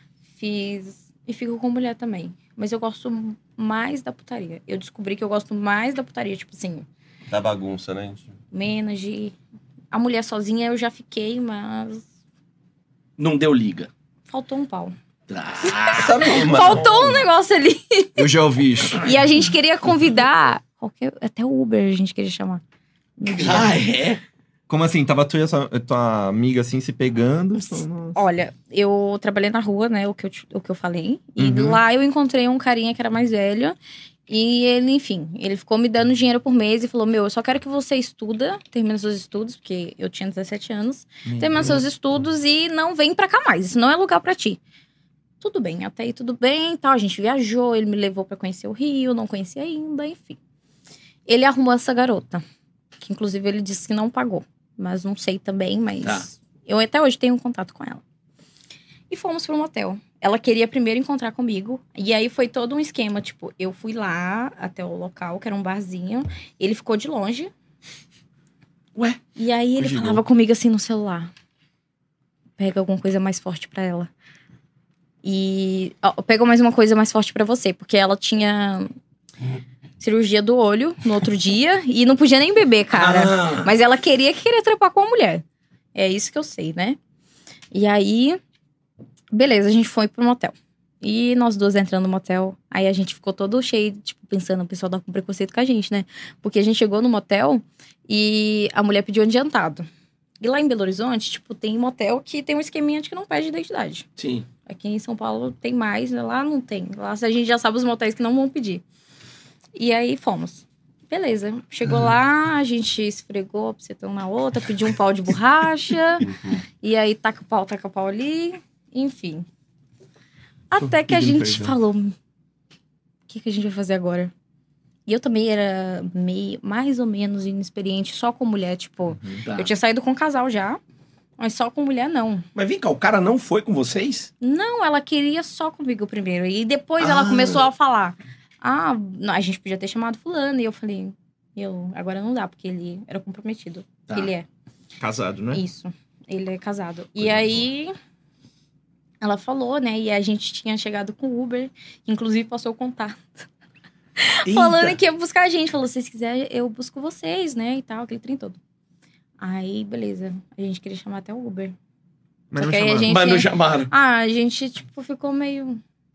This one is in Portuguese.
fiz. E fico com mulher também. Mas eu gosto mais da putaria. Eu descobri que eu gosto mais da putaria, tipo assim, Da bagunça, né? gente? menage. A mulher sozinha eu já fiquei, mas Não deu liga. faltou um pau. Ah, Sabe uma- Faltou um negócio ali. Eu já ouvi isso. E a gente queria convidar. Qualquer, até o Uber a gente queria chamar. No dia. ah, é? Como assim? Tava tu e a sua, a tua amiga assim se pegando. Olha, eu trabalhei na rua, né? O que eu, te- o que eu falei. E Uhum. lá eu encontrei um carinha que era mais velho. E ele, enfim, ele ficou me dando dinheiro por mês e falou: Meu, eu só quero que você estuda, termina seus estudos, porque eu tinha 17 anos, Uhum. termina seus estudos e não vem pra cá mais. Isso não é lugar pra ti. Tudo bem, até aí tudo bem e tal. A gente viajou, ele me levou pra conhecer o Rio, não conhecia ainda, enfim. Ele arrumou essa garota, que inclusive ele disse que não pagou, mas não sei também, mas Tá. eu até hoje tenho um contato com ela. E fomos para um hotel. Ela queria primeiro encontrar comigo. E aí foi todo um esquema. Tipo, eu fui lá até o local, que era um barzinho. Ele ficou de longe. Ué? E aí ele Imaginou. falava comigo assim no celular. Pega alguma coisa mais forte para ela. E ó, pega mais uma coisa mais forte para você, porque ela tinha cirurgia do olho no outro dia e não podia nem beber, cara. Ah. Mas ela queria que queria trepar com a mulher. É isso que eu sei, né? E aí, beleza, a gente foi pro motel. E nós duas entrando no motel, aí a gente ficou todo cheio, tipo, pensando, o pessoal tá com preconceito com a gente, né? Porque a gente chegou no motel e a mulher pediu adiantado. E lá em Belo Horizonte, tipo, tem motel que tem um esqueminha de que não pede identidade. Sim. Aqui em São Paulo tem mais, né? lá não tem. Lá a gente já sabe os motéis que não vão pedir. E aí fomos. Beleza. Chegou lá, a gente esfregou a piscetão na outra, pediu um pau de borracha. e aí taca o pau, taca o pau ali. Enfim. Até que a pedindo gente perdão. falou: o que, que a gente vai fazer agora? E eu também era meio, mais ou menos inexperiente, só com mulher. Tipo, Tá. eu tinha saído com um casal já, mas só com mulher não. Mas vem cá, o cara não foi com vocês? Não, ela queria só comigo primeiro. E depois Ah. ela começou a falar: Ah, não, a gente podia ter chamado fulano. E eu falei, eu, agora não dá, porque ele era comprometido. Tá. Ele é. Casado, né? Isso. Ele é casado. e Coisa aí Ela falou, né? E a gente tinha chegado com o Uber, inclusive passou o contato. Falando que ia buscar a gente. Falou, se vocês quiserem, eu busco vocês, né? E tal, aquele trem todo. Aí, beleza. A gente queria chamar até o Uber. Mas não Só que aí a chamaram. gente- Mas não chamaram. Ah, a gente, tipo, ficou meio.